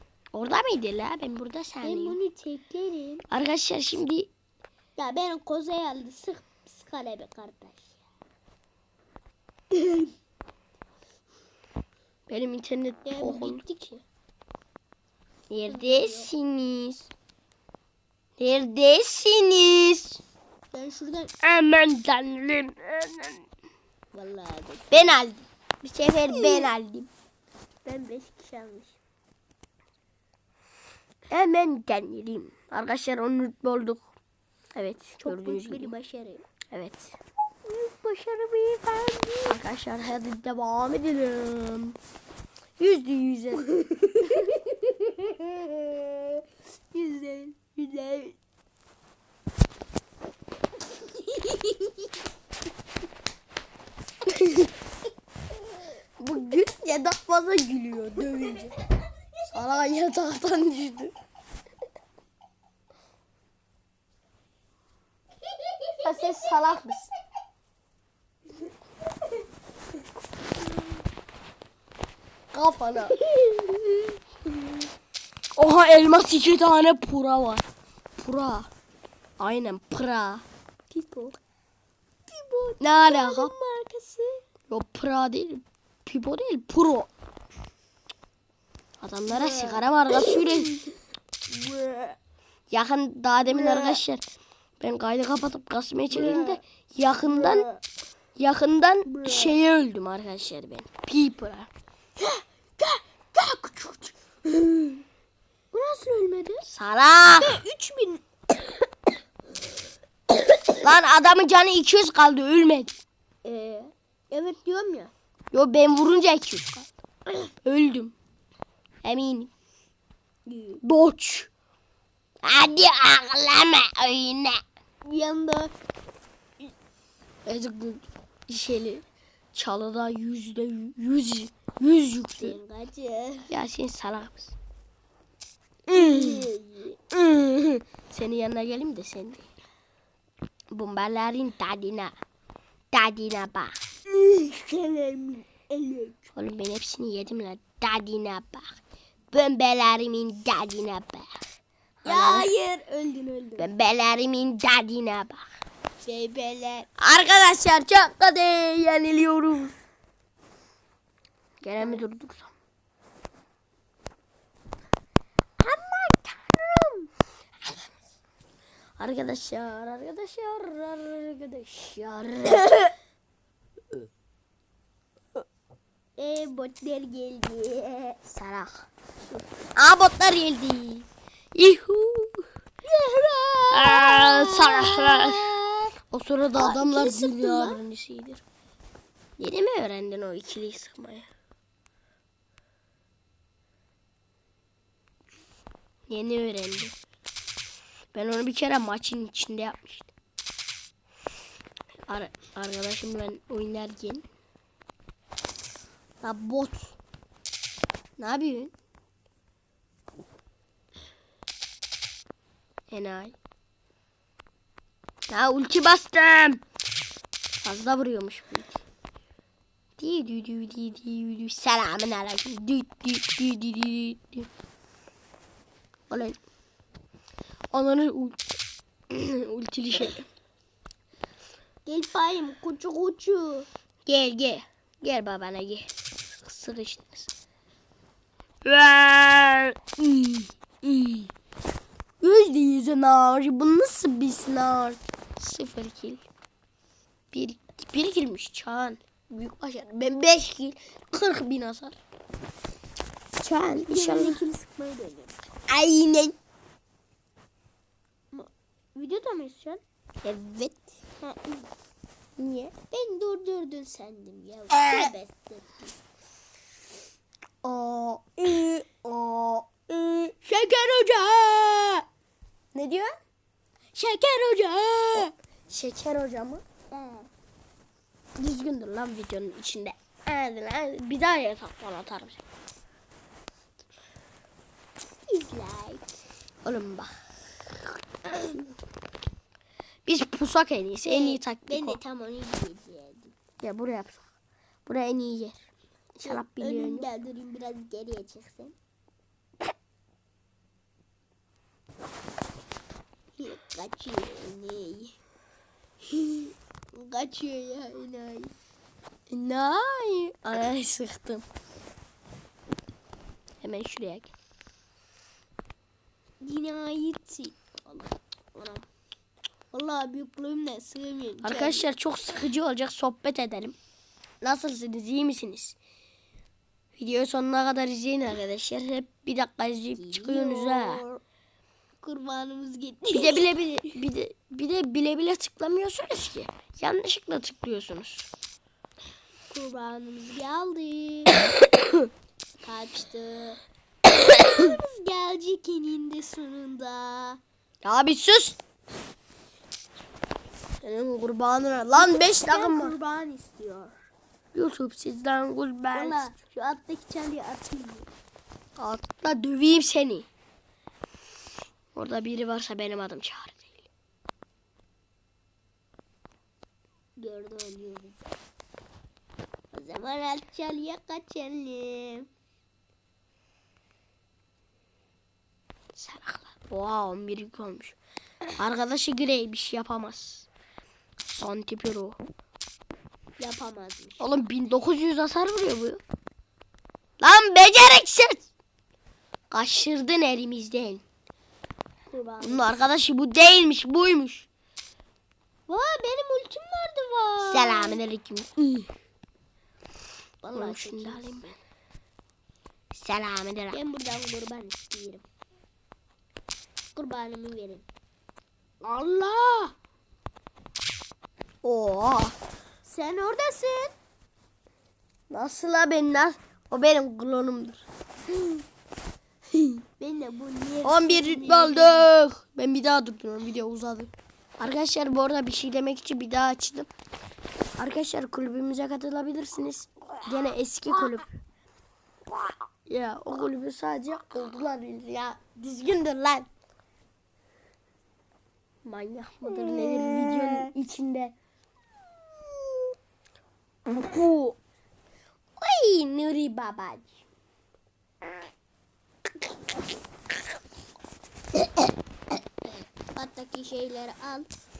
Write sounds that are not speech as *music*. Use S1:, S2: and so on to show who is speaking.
S1: Orada mıydı la? Ben burada
S2: Ben
S1: sanıyorum.
S2: bunu teklerim.
S1: Arkadaşlar şimdi
S2: Ya ben kozayı aldı. Sık sıkale be kardeş.
S1: benim internet
S2: Ya ki.
S1: Neredesiniz? Neredesiniz?
S2: Ben şuradan
S1: Aman tanrım.
S2: vallahi.
S1: Ben aldım. Bir sefer ben aldım.
S2: Ben 5 kişi almışım.
S1: Hemen tanrım. Arkadaşlar onu olduk. Evet.
S2: Çok
S1: gördüğünüz
S2: büyük
S1: gibi.
S2: bir başarı.
S1: Evet.
S2: Büyük başarı beyefendi.
S1: Arkadaşlar hadi devam edelim. Yüzde yüze. *laughs*
S2: Güzel.
S1: Güzel. *laughs* Bu gül fazla gülüyor dövünce. Sana yataktan düştü. Ha sen salak mısın? Kafana. Oha elmas iki tane pura var. Pura. Aynen pura.
S2: Pipo. Pipo.
S1: Ne alaka?
S2: Markası.
S1: Yok pura değil. Pipo değil pro. Adamlara sigara markası sürekli. Yakın daha demin arkadaşlar ben kaydı kapatıp kasmaya çekildiğimde yakından yakından şeye öldüm arkadaşlar ben. Peeper'a.
S2: Bu nasıl ölmedi?
S1: Salak.
S2: 3000.
S1: Lan adamın canı 200 kaldı ölmedi.
S2: Ee, evet diyorum ya.
S1: Yo ben vurunca 200 kaldı. Öldüm. Eminim. Doç. Hadi ağlama oyna.
S2: Yanında
S1: Ezik şeyli çalıda yüzde yüz yüz
S2: kaçı.
S1: Ya sen salak mısın? Senin yanına geleyim de sen de. Bombaların tadına. Tadına bak. Oğlum ben hepsini yedim lan. Tadına bak. Bombalarimin tadına bak.
S2: Ya hayır öldün öldün.
S1: Bombalarimin tadına bak.
S2: Bebeler.
S1: Arkadaşlar çok hadi yeniliyoruz. Gene mi durdursam? Aman tanrım. Arkadaşlar, arkadaşlar, arkadaşlar. *laughs*
S2: Ee botlar geldi.
S1: Salak. Aa botlar geldi. Yuhu. Aa. O sırada
S2: Aa,
S1: adamlar dünya
S2: lan.
S1: öğrencisiydir. Yeni mi öğrendin o ikiliyi sıkmayı? Yeni öğrendim. Ben onu bir kere maçın içinde yapmıştım. Ar arkadaşımla oynarken. La bot. Ne yapıyorsun? Enayi. Ya ulti bastım. Fazla vuruyormuş bu ulti. Di di di di di di. Selamun aleyküm. Di di di di di di. Ulan. Ananı ulti. ultili şey.
S2: Gel bayım kuçu kuçu.
S1: Gel gel. Gel babana gel. Sıkıştınız. Yüzde yüz nar. Bu nasıl bir sınav? Sıfır kill. Bir, bir killmiş Çağan. Büyük başarı. Ben beş kill. Kırk bin hasar. Çağan inşallah.
S2: sıkmayı deniyorum.
S1: Aynen.
S2: Videoda mıyız şu an?
S1: Evet.
S2: Ha,
S1: Niye?
S2: ben durdurdun sandım ya.
S1: Ee. O, ü, o, ü. Şeker Hoca. Ne diyor? Şeker Hoca. Şeker Hoca mı? Düzgündür lan videonun içinde. Hadi lan bir daha yatak bana atarım.
S2: Dislike.
S1: Oğlum bak. Biz pusak en iyisi. En iyi taktik
S2: Ben
S1: o.
S2: de tam onu diyecektim.
S1: Ya buraya pusak. Buraya en iyi yer. İnşallah biliyorum.
S2: Önümde durayım biraz geriye çıksın. Kaçıyor enayi. Kaçıyor ya enayi.
S1: Nay. Anayı sıktım. Hemen şuraya gel.
S2: Dinayeti. Ona. Vallahi büyüklüğümle sığmıyorum.
S1: Arkadaşlar çok sıkıcı olacak sohbet edelim. Nasılsınız iyi misiniz? Videoyu sonuna kadar izleyin arkadaşlar. Hep bir dakika izleyip çıkıyorsunuz ha.
S2: Kurbanımız gitti.
S1: Bir de bile bile *laughs* bir de bir de bile bile tıklamıyorsunuz ki. Yanlışlıkla tıklıyorsunuz.
S2: Kurbanımız geldi. *coughs* Kaçtı. *coughs* Kurbanımız gelecek eninde sonunda.
S1: Ya bir sus. Senin kurbanına. Lan 5 takım var.
S2: kurban istiyor.
S1: YouTube sizden gol
S2: ben. Şu alttaki çalıyı atayım.
S1: Altta döveyim seni. Orada biri varsa benim adım çağır değil.
S2: Gördü ölüyor bize. O zaman alt çalıya kaçalım.
S1: Saraklar. Oha 11 yük olmuş. Arkadaşı Grey bir şey yapamaz. Son tipi ruh.
S2: Yapamazmış.
S1: Oğlum 1900 hasar vuruyor bu. Lan beceriksiz. Kaçırdın elimizden.
S2: Kurban.
S1: Bunun arkadaşı bu değilmiş buymuş.
S2: Vay benim ultim vardı var.
S1: Selamünaleyküm.
S2: Vallahi
S1: şunu da alayım ben. Selamünaleyküm.
S2: Ben buradan kurban istiyorum. Kurbanımı verin.
S1: Allah. Oo.
S2: Sen oradasın.
S1: Nasıl la ben nasıl? O benim klonumdur. *laughs*
S2: Ben de bu niye?
S1: 11 rütbe aldık. Ben bir daha durduruyorum. Video uzadı. Arkadaşlar bu arada bir şey demek için bir daha açtım. Arkadaşlar kulübümüze katılabilirsiniz. Gene eski kulüp. Ya o kulübü sadece oldular ya. Düzgündür lan. Manyak mıdır nedir videonun içinde. Bu. Nuri babacığım.
S2: Alttaki şeyleri al.